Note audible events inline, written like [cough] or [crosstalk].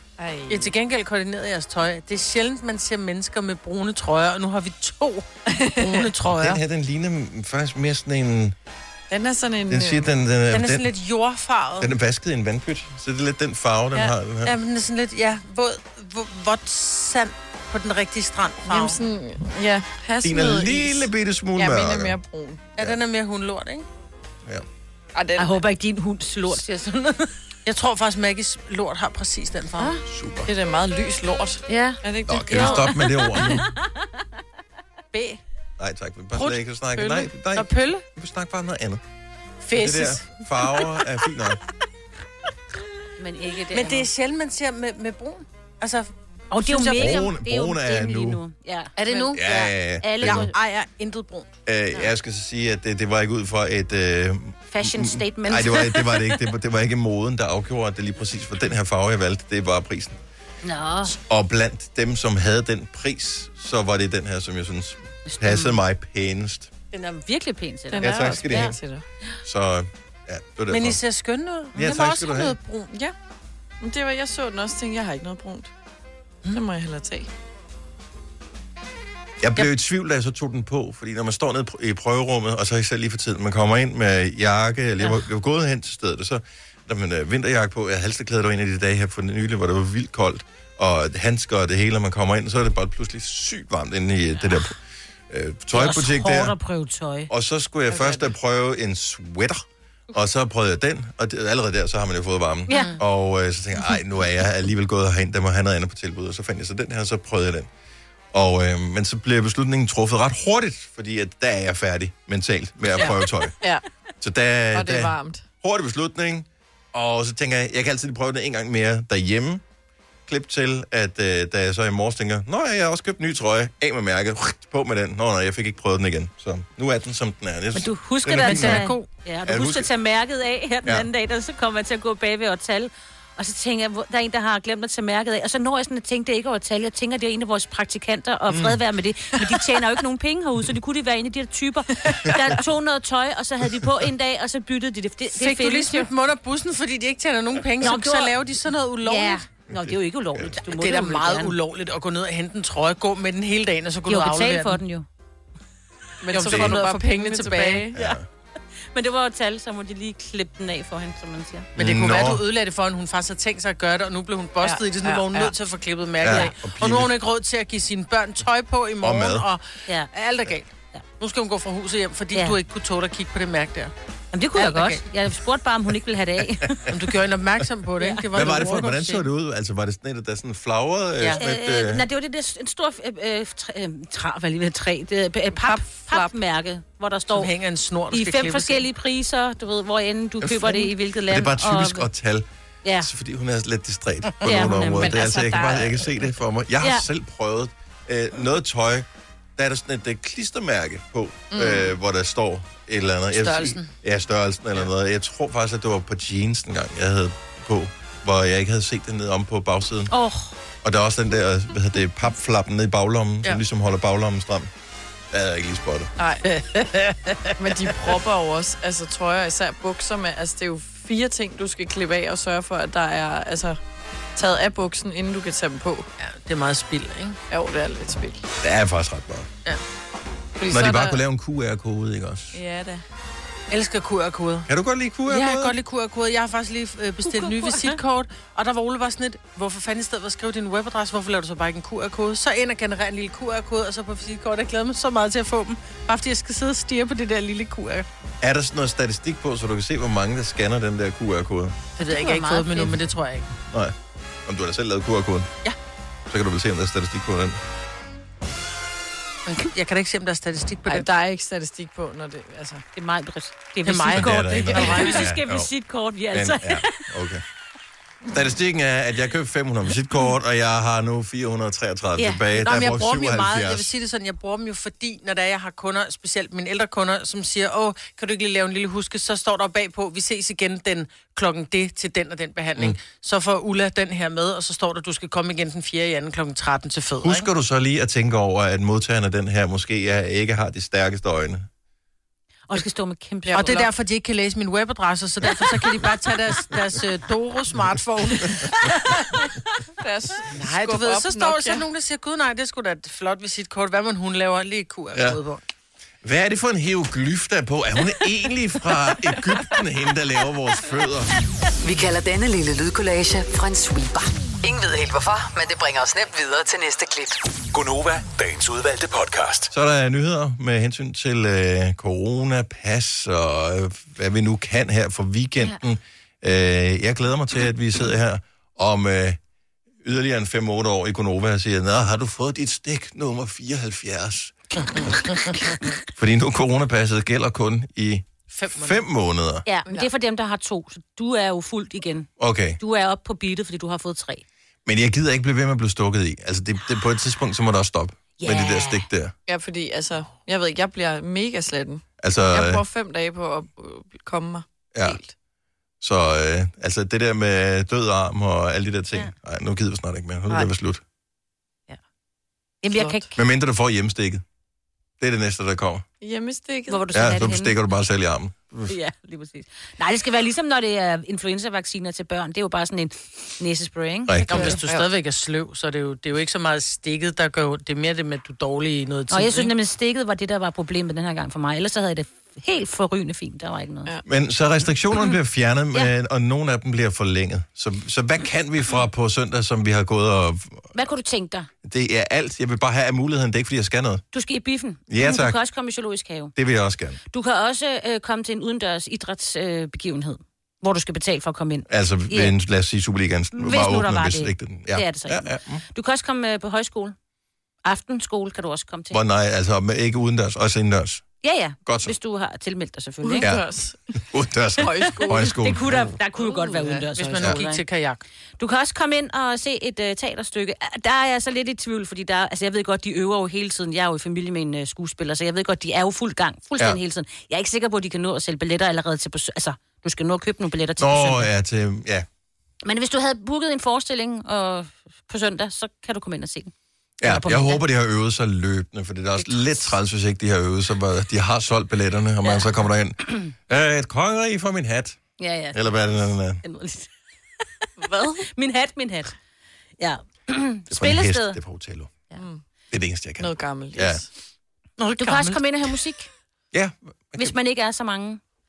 Ej. Jeg til gengæld koordineret jeres tøj. Det er sjældent, man ser mennesker med brune trøjer, og nu har vi to [laughs] brune trøjer. Den her, den ligner faktisk mere sådan en... Den er sådan en... Den øh, siger, den, den, den, Den er den, sådan den, lidt jordfarvet. den er vasket i en vandpyt. Så det er lidt den farve, den ja. har. Den her. Ja, men den er sådan lidt, ja, våd, vå- vådt sand på den rigtige strand. Jamen sådan, ja, has Din er en lille bitte smule Ja, mørkere. min er mere brun. Ja, den er mere hundlort, ikke? Ja. Ah, den, Jeg håber ikke, din hund slort. Siger sådan noget. [laughs] Jeg tror faktisk, Maggies lort har præcis den farve. Ah. Super. det er da meget lys lort. Ja. Er det ikke Nå, det? kan vi stoppe med det ord [laughs] nu? [laughs] B. Nej, tak. Vi bare Prut, slet ikke at snakke. pølle. Nej, nej. Og pølle? Vi vil snakke bare om noget andet. Det Fæsis. der farver er fint [laughs] nok. Men ikke det. Men det er sjældent, man ser med, med brun. Altså, Og det er jo synes jeg- mega. Broen- det er jo broen er den lige nu. Ja. er det nu? Ja, ja, ja. Alle Ja. ja. Ej, jeg intet brunt. Øh, jeg skal så sige, at det, det var ikke ud fra et... Øh, fashion Mm-hmm. statement. nej, det var, det var det ikke. Det, var- det var ikke moden, der afgjorde, at det lige præcis var den her farve, jeg valgte. Det var prisen. [laughs] Nå, Og blandt dem, som havde den pris, så var det den her, som jeg synes passede mig pænest. den er virkelig pæn til dig. Den Ja, er tak også skal I have. pæn til dig. Så ja, det var derfor. Men I ser skønne ud. Ja, Den tak var også skal du have. noget brun. Ja. Men det var, jeg så den også, tænkte, jeg har ikke noget brunt. Mm. Det må jeg hellere tage. Jeg blev i tvivl, da jeg så tog den på, fordi når man står nede i prøverummet, og så især lige for tiden, man kommer ind med jakke, eller jeg var, jeg var gået hen til stedet, og så der man øh, vinterjakke på, jeg halsteklæder, det var en af de dage her for nylig, hvor det var vildt koldt, og handsker og det hele, og man kommer ind, så er det bare pludselig sygt varmt inde i det der Ah. øh, tøjbutik Det er også hårdt der. at prøve tøj. Og så skulle jeg først at prøve en sweater, og så prøvede jeg den, og det, allerede der, så har man jo fået varmen. Ja. Og øh, så tænkte jeg, ej, nu er jeg alligevel gået herind, der må have noget andet på tilbud. Og så fandt jeg så den her, og så prøvede jeg den. Og, øh, men så blev beslutningen truffet ret hurtigt, fordi at der er jeg færdig mentalt med at prøve tøj. [laughs] Ja, Så der, og det er der, varmt. hurtig beslutning, og så tænker jeg, jeg kan altid lige prøve den en gang mere derhjemme. Klip til, at øh, da jeg så i morges tænker, nå ja, jeg har også købt en ny trøje, af med mærket, på med den. Nå nej, jeg fik ikke prøvet den igen. Så nu er den, som den er. Jeg, Men du husker Den er da at fint tage, nok. god. ja, Ja, du husker husker- at tage mærket af her den Ja. ja. anden dag, der så kommer jeg til at gå bagved og tal. Og så tænker jeg, hvor- der er en, der har glemt at tage mærket af. Og så når jeg sådan at tænke, det er ikke over tal. Jeg tænker, det er en af vores praktikanter, Mm. og fred være med det. Men de tjener jo ikke nogen penge herude, så det kunne de være en af de der typer. Der tog noget tøj, og så havde de på en dag, og så byttede de det. Det, det Fik du findes lige jo. smidt dem under bussen, fordi de ikke tjener nogen penge, Nå, så, det så var- laver de sådan noget ulovligt. Ja. Nå, det er jo ikke ulovligt. Du må Det er da jo meget gerne. ulovligt at gå ned og hente en trøje, gå med den hele dagen, og så gå De ned har og jo betalt aflevere for den. den jo. Men Jo, så det får er- du at bare få pengene tilbage. ja. Men det var jo tal, så må de lige klippe den af for hende, som man siger. Men det kunne Nå. være, at du ødelagde det for hende. Hun faktisk havde tænkt sig at gøre det, og nu blev hun bustet ja, Ja, i det, så nu ja, var hun ja. nødt til at få klippet mærket Ja, af. og Og nu har hun pinligt. ikke råd til at give sine børn tøj på i morgen, mad. og, Ja. alt er galt. Ja. Nu skal hun gå fra huset hjem, fordi Ja. du ikke kunne tåle at kigge på det mærke der. Jamen, det kunne Ja, jeg godt. okay. Jeg spurgte bare, om hun ikke ville have det af. Jamen, du gjorde en opmærksom på det, ikke? Det Hvad en var det for, walk-up hvordan så shit. det ud? Altså, var det sådan et, der sådan flagrede? Ja. Ja. Sådan et, øh, øh, nej, det var det der en stor øh, øh, træ, øh, træ, hvad lige ved, træ, det, øh, pap, Papflap. papmærke, hvor der Som står hænger en snor, der i skal fem klippes forskellige priser, du ved, hvor end du Hvad køber det fanden? i hvilket det land. er bare typisk og, at tal, [laughs] Ja, så Altså, fordi hun er lidt distræt på Ja, ja, hun nogle er- områder. men Det er, altså, altså, jeg, kan der bare, er- jeg kan se det for mig. Jeg har Ja. selv prøvet øh, noget tøj, der er der sådan et øh, klistermærke på, mm. øh, hvor der står et eller andet. Jeg- Størrelsen. Ja, størrelsen eller noget. Jeg tror faktisk, at det var på jeans en gang, jeg havde på, hvor jeg ikke havde set det nede om på bagsiden. åh, oh, Og der er også den der, hvad hedder det, papflappen nede i baglommen, ja. Ja. som ligesom holder baglommen stram. Det havde jeg ikke lige spottet. Nej. [laughs] Men de propper jo også, altså trøjer, især bukser med, altså det er jo fire ting, du skal klippe af og sørge for, at der er, altså taget af buksen, inden du kan tage dem på. Ja, det er meget spild, ikke? Ja, jo, det er lidt spild. Fordi Det er faktisk ret meget. så Når er de bare der- kunne lave en QR-kode, ikke også? Ja, da. Jeg elsker QR-koder. Kan du godt lide QR-kode? Jeg kan godt lide QR-koder. Jeg har faktisk lige øh, bestilt nye visitkort, og der var Ole bare sådan lidt, hvorfor fanden i stedet for at skrive din webadresse, hvorfor laver du så bare ikke en QR-kode? Så ind og generere en lille QR-kode, og så på visitkort. Jeg glæder mig så meget til at få dem, bare fordi jeg skal sidde og stirre på det der lille QR. Er der sådan noget statistik på, så du kan se, hvor mange, der scanner den der QR-kode? Det ved jeg ikke, jeg var har ikke meget fået dem endnu, fedt. men det tror jeg ikke. Nej. Om du har da selv lavet QR-koden? Ja. Så kan du vel se, om der er statistik på den. Men jeg kan da ikke se, om der er statistik på Ej, det. der er ikke statistik på, når det, altså... det er mig, Britt. Det er Det er mig. visitkort. Men det er der Det ikke er noget. fysiske Ja, jo. visitkort, vi er Men, altså. ja, okay. Statistikken er, at jeg købte 500 visitkort, og jeg har nu 433 Ja. tilbage. Nå, der men er jeg brugt bruger dem jo meget. Jeg vil 77. sige det sådan, jeg bruger dem jo, fordi når der er, jeg har kunder, specielt mine ældre kunder, som siger, åh, kan du ikke lige lave en lille huske, så står der bagpå, vi ses igen den klokken det til den og den behandling. Mm. Så får Ulla den her med, og så står der, du skal komme igen den 4. i anden klokken 13 til fødder. ikke? Husker du så lige at tænke over, at modtageren af den her måske er, ikke har de stærkeste øjne? Og skal stå med kæmpe Og det er derfor, de ikke kan læse min webadresse, så derfor så kan de bare tage deres, deres uh, [laughs] Doro-smartphone. Deres Nej, du ved, så står der så nogen, der siger, gud nej, det skulle da et flot visitkort. Hvad man hun laver lige kur Ja. ja. på. Hvad er det for en hieroglyf, der er på? Er hun egentlig fra Ægypten, hende, der laver vores fødder? [laughs] Vi kalder denne lille lydkollage en sweeper. Ingen ved helt hvorfor, men det bringer os nemt videre til næste klip. Gunova, dagens udvalgte podcast. Så er der nyheder med hensyn til øh, corona, pas og øh, hvad vi nu kan her for weekenden. Ja. Øh, jeg glæder mig til, at vi sidder her om øh, yderligere en 5-8 år i Gonova og siger, Nå, har du fået dit stik nummer 74? Fordi nu coronapasset gælder kun i Fem 5 måneder. Ja, men det er for dem, der har to, så du er jo fuldt igen. Okay, Du er oppe på beatet, fordi du har fået tre. men jeg gider ikke blive ved med at blive stukket i. Altså det, det, på et tidspunkt, så må der også stoppe yeah. med det der Ja. stik der. Ja, fordi altså, jeg ved ikke, jeg bliver mega slatten. Altså, Jeg øh, bruger fem dage på at øh, komme mig Ja. ja. helt. Så øh, altså det der med død arm og alle de der ting, nej, nu gider vi snart ikke mere. Nu er Nej. det ved slut. Jamen, jeg kan ikke... Men mindre du får hjemstikket. Det er det næste, der kommer. Hjemmestikket. Hvor var du så Ja, ja, så det henne? stikker du bare selv i armen. Ja, lige præcis. Nej, det skal være ligesom, når det er influenza-vacciner til børn. Det er jo bare sådan en næsespray, ikke? Nå, men Rigtigt. hvis du stadigvæk er sløv, så er det jo, det er jo ikke så meget stikket, der gør ondt. Det er mere det med, at du er dårlig i noget tid. Og jeg synes ikke? nemlig, stikket var det, der var problemet den her gang for mig. Ellers så havde jeg det helt forrygende fint. Der var ikke noget. Ja. Men så restriktionerne bliver fjernet, men, og nogle af dem bliver forlænget. Så, så hvad kan vi fra på søndag, som vi har gået og... Hvad kunne du tænke dig? Det er alt. Jeg vil bare have af muligheden. Det er ikke, fordi jeg skal noget. Du skal i biffen. Ja, Men tak. Du kan også komme i zoologisk have. Det vil jeg også gerne. Du kan også øh, komme til en udendørs idrætsbegivenhed, øh, begivenhed, hvor du skal betale for at komme ind. Altså, Ja. yeah. en, lad os sige, Superligaen nu var der åben, var hvis det. ikke den... Det er det så ja, ikke. ja. Mm. Du kan også komme øh, på højskole. Aftenskole kan du også komme til. Hvor nej, altså men ikke udendørs, også indendørs. Ja, ja. Godt så. Hvis du har tilmeldt dig selvfølgelig. Ikke? Udendørs. [laughs] Udendørs. Højskole. Altså, Højskole. Det kunne der, der kunne jo godt være udendørs. Hvis man højskole, nu gik ikke? til kajak. Du kan også komme ind og se et øh, teaterstykke. Ah, Der er jeg så lidt i tvivl, fordi der, altså, jeg ved godt, de øver jo hele tiden. Jeg er jo i familie med en øh, skuespiller, så jeg ved godt, de er jo fuld gang, fuldstændig ja. Ja. hele tiden. Jeg er ikke sikker på, at de kan nå at sælge billetter allerede til på sø- Altså, du skal nå at købe nogle billetter til på Nå, søndag. ja, til, ja. Men hvis du havde booket en forestilling og, på søndag, så kan du komme ind og se den. Ja, Eller på jeg mandag. håber, de har øvet sig løbende, for det er også lidt træls, hvis ikke de har øvet sig. hvor De har solgt billetterne, og man så kommer derind. Øh, et kongerige for min hat. Ja, ja. Eller hvad er det, den er? Hvad? [laughs] min hat, min hat. Ja. For en hest, Spillested. Det er på hotellet. Ja. Mm. Det er det eneste, jeg kan. Noget gammelt, yes. Ja. ja. Du kan også komme ind og høre musik, Ja, hvis man ikke er så mange.